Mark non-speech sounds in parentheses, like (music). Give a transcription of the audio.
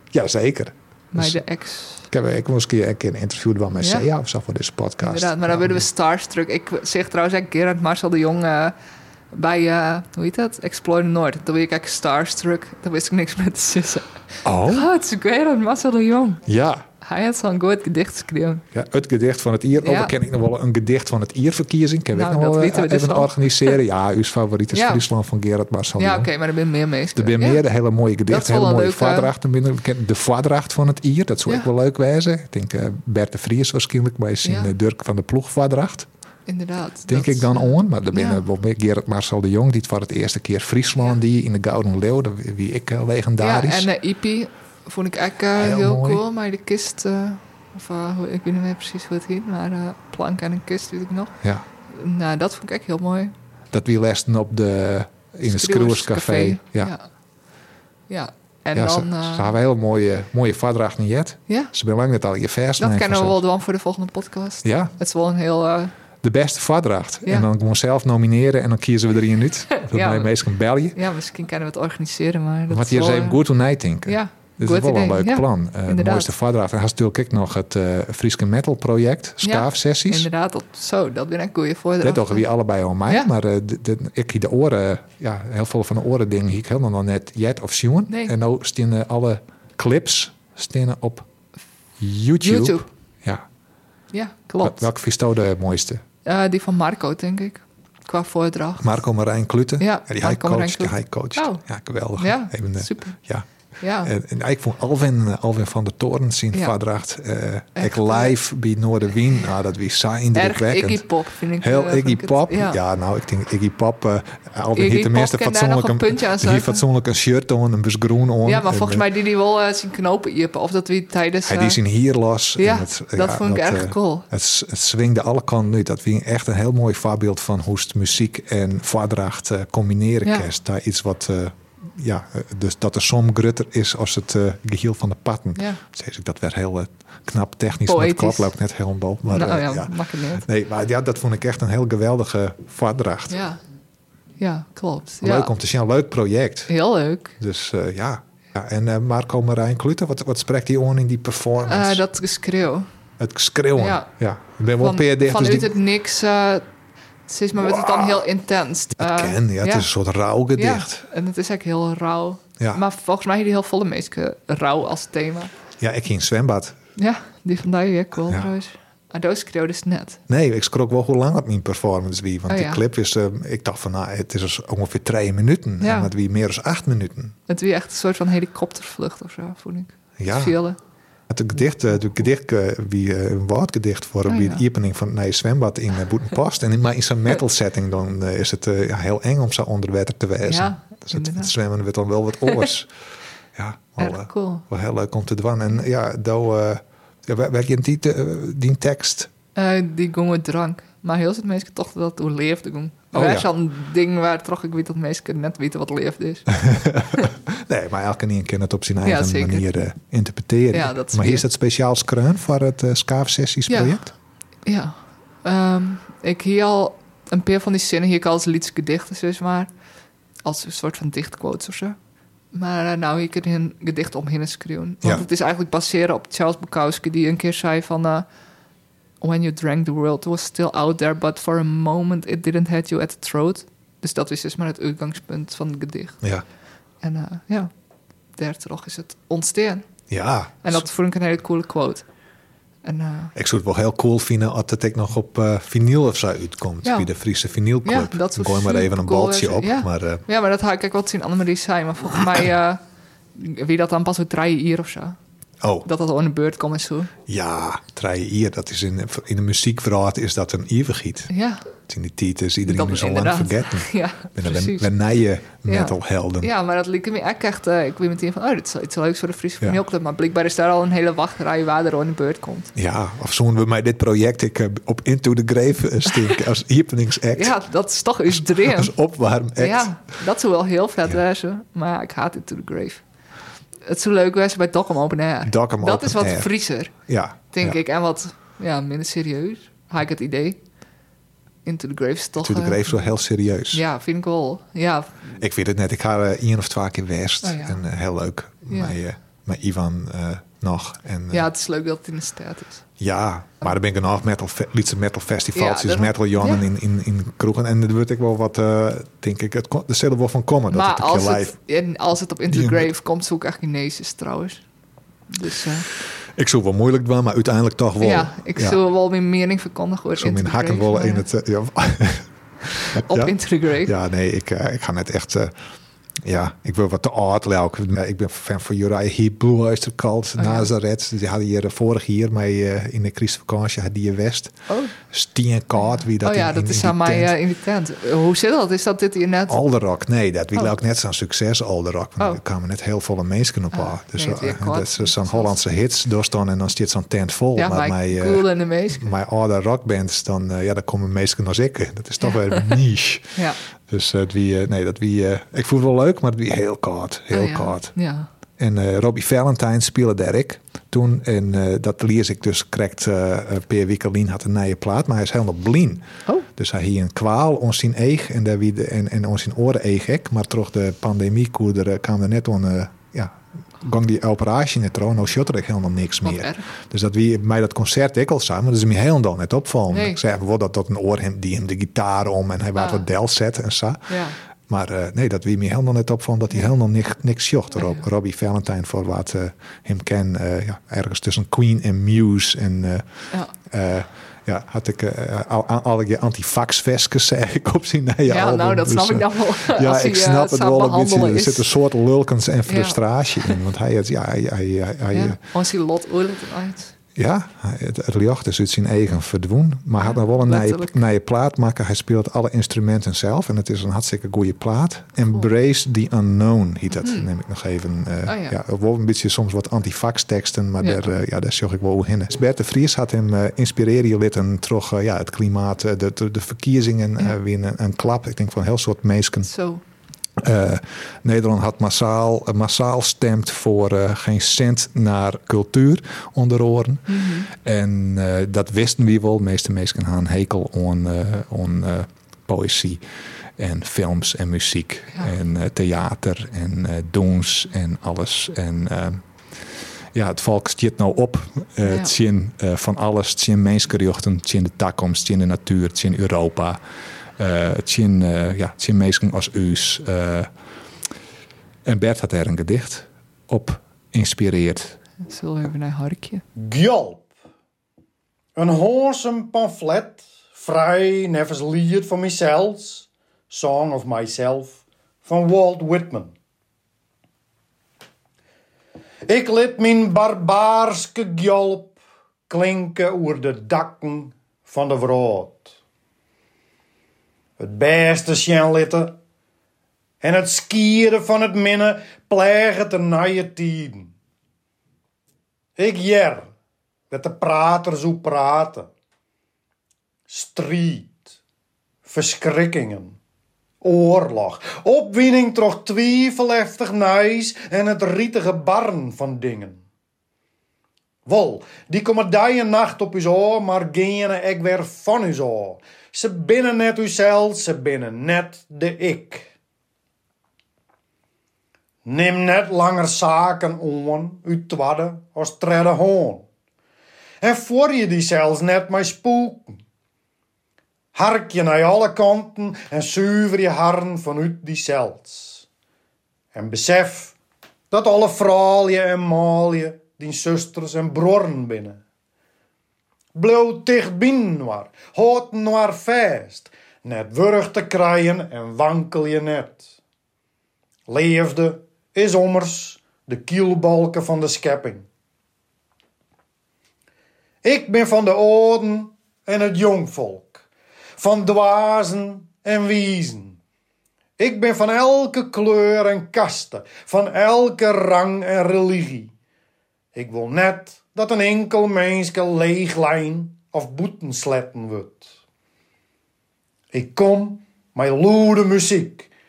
Ja, zeker. maar Dus- de ex. Ik heb ik was een keer een keer een interview gedaan met Ja. Zea of zo voor deze podcast. Inderdaad, maar dan Ja, worden we starstruck. Ik zeg trouwens een keer aan Marcel de Jong eh, bij, eh, hoe heet dat? Explore Noord. Toen werd ik echt starstruck. Daar wist ik niks meer te zeggen. Oh, Oh, het is great aan Marcel de Jong. ja. Hij had zo'n goed gedicht geschreven. Ja, het gedicht van het Ier. Oh, Ja. dan ken ik nog wel een gedicht van het Ierverkiezing. Ken Nou, ik nog dat wel eh, weten we dus even wel. (laughs) organiseren. Ja, uw favoriet is Ja. Friesland van Gerard Marcel. de Ja, Jong. oké, maar er zijn meer Oh, Er mensen. zijn Ja. meer hele mooie Dat is gedichten, wel hele een mooie leuke- vadrachten. binnen. Ik ken De vadracht van het Ier, dat zou Ja. ik wel leuk wijzen. Ik denk eh Bert de Vries waarschijnlijk bij zijn Ja. eh, Dirk van de Ploeg vadracht. Inderdaad. Denk dat- ik dan aan. Maar er binnen ja. wel meer Gerard Marcel de Jong, die het voor het eerste keer Friesland, die in de Gouden Leeuw, dat wie ik eh, Ja, legendarisch. en de IP vond ik echt eh, Heel heel, mooi. cool. Maar de kist, eh, of eh, hoe- ik weet niet meer precies hoe het heet, maar eh, plank en een kist weet ik nog. ja. Nou, dat vond ik echt heel mooi. Dat wie lesten op de, in het Screwers Screwers Ja. ja. Ja, En ja, dan... ze, eh, ze hebben hele mooie, mooie vadrachten jet. ja, Ze belangen het al je vers. dat nemen kennen we wel vanzelf. dan voor de volgende podcast. Ja, Het is wel een heel... eh, de beste vadracht. Ja. En dan gewoon zelf nomineren en dan kiezen we er een (laughs) uit. Dat Ja. mij meestal bel je. ja, misschien kunnen we het organiseren, maar... Dat Want is hier wel, zijn eh, goed hoe nijdenken. Ja, Dit Dus is goed wel een idee. leuk Ja, plan. Eh de inderdaad. mooiste vadracht. En had natuurlijk ook nog het eh Frieske Metal project, Skaafsessies. inderdaad. Dat, zo, dat ben ik goede voordracht. dit toch weer allebei al mij. Ja. Maar eh, dit- dit- ik hier de oren, ja, heel veel van de oren dingen hier helemaal nog net jet of zien. Nee. En nu stinnen alle clips stinnen op YouTube. YouTube. Ja. Ja, klopt. Welke vies jou de mooiste? Eh, die van Marco, denk ik. Qua voordracht. Marco Marijn Kluten. Ja, die hij Marco Marijn coacht. die Kluten. hij coacht. Oh. Ja, geweldig. Ja, Even, eh, super. ja. Ja. En, en ik vond Alwin, eh, Alwin van de Toren zien Ja. vadracht. eh, ik Echt, live bij Noorderwien. Nou, dat was saai Erg indrukwekkend. Iggy Pop, vind ik. eh, Heel vind Iggy ik het- Pop. ja. Ja. nou, ik denk Iggy Pop. eh Alwin Iggy heeft tenminste Pop kan daar nog fatsoenlijk een puntje aan een, die zuigen. fatsoenlijk een shirt aan, een bus groen aan. Ja, maar En, volgens eh, mij die die wel eh, zien knopen iepen. Of dat wie tijdens... Hij eh, die zijn hier los. ja, en het, dat vond ik erg eh, cool. Het, s- het swingde alle kanten uit. Dat vind ik echt een heel mooi voorbeeld van hoe het muziek en voordracht eh, combineren Ja. kerst. Daar iets wat, eh, ja, eh, dus dat de som grutter is als het eh, geheel van de patten. Ja. Zeg ik dat werd heel eh, knap technisch. Poëtisch. Met klap loopt net heel bal. Maar, nou eh, ja, ja. makkelijk niet. Nee, maar ja, dat vond ik echt een heel geweldige voordracht. Ja. ja, klopt. Ja. Leuk om te zien, een leuk project. Heel leuk. Dus eh, ja. ja. En eh, Marco Marijn Klute, wat, wat spreekt die on in die performance? Eh, dat geschreeuw. Het schreeuwen. Ja. Ja. Ik ben wel Van, een peer dicht, vanuit dus die- het niks... eh het is maar met het dan heel intens. dat Eh, ken. Ja, het ja. is een soort rauw gedicht. Ja, en het is eigenlijk heel rauw. Ja. Maar volgens mij hebben die heel volle meesten rauw als thema. Ja. ik ging in het zwembad. Ja, die vandaag weer cool Ja. trouwens. Maar dat schreeuw dus net. Nee, ik schrok wel hoe lang het mijn performance wie. Want Oh, die ja. clip is, eh, ik dacht van, nou, het is dus ongeveer twee minuten. Ja. En het wie meer dan acht minuten. Het was echt een soort van helikoptervlucht of zo, voel ik. Ja. Vielen. Het gedicht, eh, het gedicht eh, wie eh, een woordgedicht voor Oh, wie ja. de opening van het nieuwe zwembad in uh, Boetenpast. en in, maar in zo'n metal setting dan eh, is het eh, ja, heel eng om zo onder water te wezen. Ja, dus het, inderdaad. het zwemmen werd dan wel wat (laughs) oors. ja, wel, eh, Erg cool. wel heel leuk om te doen. En ja, do, eh ja, wij- wij kennen die, te- eh, die tekst. Eh, die gongen drank. Maar heel veel mensen toch dat hoe leefde gong. Oh, Oh, dat ja. is al een ding waar toch ik weet dat mensen net weten wat leefde (laughs) is. Nee, maar elke een kan het op zijn eigen zeker. manier eh, interpreteren. Ja, dat is maar hier weer- is dat speciaal skreun voor het eh Skaafsessies Ja. project. Ja. Ehm, ik hier al een paar van die zinnen hier ik al als liedse gedichten, dus maar. Als een soort van dichtquotes of zo. Maar eh, nou, hier kun je een gedicht omheen schreeuwen. Want Ja. het is eigenlijk baseren op Charles Bukowski, die een keer zei van... eh, When you drank the world was still out there, but for a moment it didn't hit you at the throat. Dus dat is dus maar het uitgangspunt van het gedicht. Ja. En eh, ja, daardoor is het ontstaan. Ja. En dat vond ik een hele coole quote. En eh, Ik zou het wel heel cool vinden als het ook nog op eh vinyl of zo uitkomt. Ja. Bij de Friese vinylclub. Ja, dat zou Gooi maar even een supercool baltje zijn, op. ja. Maar eh, Ja, maar dat had ik ook wat zien Annemarie zei. Maar volgens mij, (laughs) eh, wie dat dan pas uit draaien hier of zo. oh, Dat dat al in de beurt komt en zo. ja, Treien Ier. Dat is in, in de muziekverhaal is dat een eeuwigheid. Ja, (laughs) In die tijd is iedereen dat nu is zo lang inderdaad. vergeten. ja, Binnen we- precies. we nije metalhelden. Ja, maar dat liep me ook echt... eh, ik weet meteen van, oh, dit is wel iets leuks voor de Friese Ja. Vanilclub. Maar blijkbaar is daar al een hele wachtrij waar er al in de beurt komt. Ja, of zullen we mij dit project ik, eh, op Into the Grave eh, (laughs) stinken als openingsact? Ja, (laughs) dat is toch eens dream. Als opwarmact. Ja, dat zou wel heel vet Ja. wezen. Maar ik haat dit to the grave. Het zou leuk wezen bij Dokkum Open Air. Dokkum dat Open is wat Air. vriezer, Ja, denk ja. ik. En wat ja, minder serieus, had ik het idee. Into the Grave is toch... Into the eh, Grave is wel heel serieus. Ja, vind ik wel. Ja, Ik weet het net. Ik ga eh één of twee keer West. Oh, ja. En eh, heel leuk. Ja. Met, eh, met Ivan eh, nog. En, eh, ja, het is leuk dat het in de stad is. Ja, maar er ben ik een half metal, fe- lietse metal Ja, festivals, dus daarom. metal jonnen Ja. in, in, in kroegen. En er wordt ik wel wat, eh, denk ik, het, kon- er zullen wel van komen. Dat maar het een als keer live. het, en als het op Into the Ja, maar- Grave komt, zoek ik echt Chinees trouwens. Dus eh, Ik zou wel moeilijk doen, maar uiteindelijk toch wel. ja, ik zou wel mijn mening verkondigen over Ik zou Into mijn the Grave, hakken wel in maar, het. eh, ja, eh, (laughs) Op ja. Into the Grave. ja, nee, ik, eh, ik ga net echt. eh, ja, ik wil wat te oud, Leo. Ik ben fan van Uriah Heep, Blue Oyster Cult, Oh, ja. Nazareth. Die hadden hier eh, vorig jaar mee eh, in de Christenvakantie, hadden die West. Oh. Steen Card, wie dat oh ja, in- dat in is die aan mij tent- Oh, eh, in die tent. Eh, hoe zit dat? Is dat dit hier net? Alderok, nee, dat wil Oh. ook net zo'n succes, Alderok. Want Oh. er kwamen net heel veel mensen op Ah, aan. Dus nee, eh, weer kwart. dat is zo'n Hollandse hits doorstaan en dan zit zo'n tent vol. ja, maar maar mijn, eh, cool en de meest. mijn oude oh, rockbands, dan, eh, ja, daar komen mensen als ik. Dat is toch wel een niche. Ja. Dus eh, het wie, eh, nee, dat wie, eh, ik voel het wel leuk, maar het wie heel koud. Heel Ah, ja. koud. Ja. En eh, Robbie Valentine speelde Derek toen. En eh, dat lees ik dus correct. eh eh, Peer Wikkelien had een nieuwe plaat, maar hij is helemaal blind. Oh. Dus hij hier een kwaal, ons zien eeg en, daar wie de, en, en ons zien oren eeg ek. Maar toch de pandemie koer er, eh, kwam er net aan. eh, ja, gang die operatie net trouw, nou shot er helemaal niks Wat meer. erg. Dus dat wie mij dat concert ik al samen, dat is me helemaal net opvallen. Nee. Ik zei wel dat dat een oor hem die hem de gitaar om en hij waard Ah. wat del zet en zo. Ja. Maar eh, nee, dat wie me helemaal net op vond, dat hij helemaal niks, niks zocht. Nee. Rob, Robbie Valentine, voor wat eh, hem ken, eh, ja, ergens tussen Queen en Muse. En Ja. eh, eh, ja, had ik eh, al, al- alle je antifax-vestjes zei ik op zijn Ja, nieuwe album. nou, dat Dus, snap eh, ik dan wel. (laughs) ja, als ik hij, eh, snap het zou wel een behandelen beetje. Er is. zit een soort lulkens en frustratie in. Want hij, het- ja, hij, hij, hij, hij- Ja, Oh, als hij lot oorlog uit. ja, het, het licht is uit zijn eigen verdwoen. Maar hij had nog wel een nije, letterlijk. nije plaat maken. Hij speelt alle instrumenten zelf. En het is een hartstikke goede plaat. Embrace the Unknown heet dat. Neem ik nog even. eh Mhm. Oh, ja. ja. wel een beetje soms wat antifax teksten. Maar Ja. daar, eh, ja, daar zorg ik wel in. Dus Bert de Vries had hem eh inspireren litten. Toch ja, het klimaat, eh, de, de, de verkiezingen. eh, weer een, een klap. Ik denk van heel soort mensen. Zo. Eh, Nederland had massaal, eh, massaal stemt voor eh, geen cent naar cultuur onder oren. Mhm. En eh, dat wisten we wel. De meeste mensen gaan hekel aan, eh, aan, eh, poëzie en films en muziek Ja. en eh, theater en eh dons en alles. En eh, ja, het volk stiet nou op. eh Ja. Tjin eh, van alles, tjin mensenrechten, tjin de takkomst, tjin de natuur, tjin Europa. eh tjin, eh, ja, tjin mensen als u's. eh. en Bert had er een gedicht op inspireerd. Zullen we even naar Harkje? Gjolp. Een hoorsom pamflet, vrij nevens lied van mijzelf, Song of Myself, van Walt Whitman. Ik liet mijn barbaarske gjolp klinken oer de dakken van de wrood. Het beste sjenlitte en het skieren van het minne plegen de nije tiden. Ik jer dat de prater zo praten. Strijd, verschrikkingen, oorlog, opwinning troch twijfelheftig nijs en het rietige barn van dingen. Wol, die komen dag en nacht op uw oor, maar gene ik weer van uw oor. Ze binnen net uzelf, ze binnen net de ik. Neem net langer zaken aan, u twadde als tredde hoorn. En voor je die zelfs net mij spoeken. Hark je naar alle kanten en zuiver je harn vanuit die zelfs. En besef dat alle vrouwen en malje die zusters en broren binnen. Bloot dicht binnen waar, hoort waar vast, net wurg te krijgen en wankel je net leefde, is ommers de kielbalken van de schepping. Ik ben van de oden en het jongvolk, van dwazen en wiezen. Ik ben van elke kleur en kaste, van elke rang en religie. Ik wil net dat een enkel mensje leeglijn of boetensletten wordt. Ik kom met loede muziek,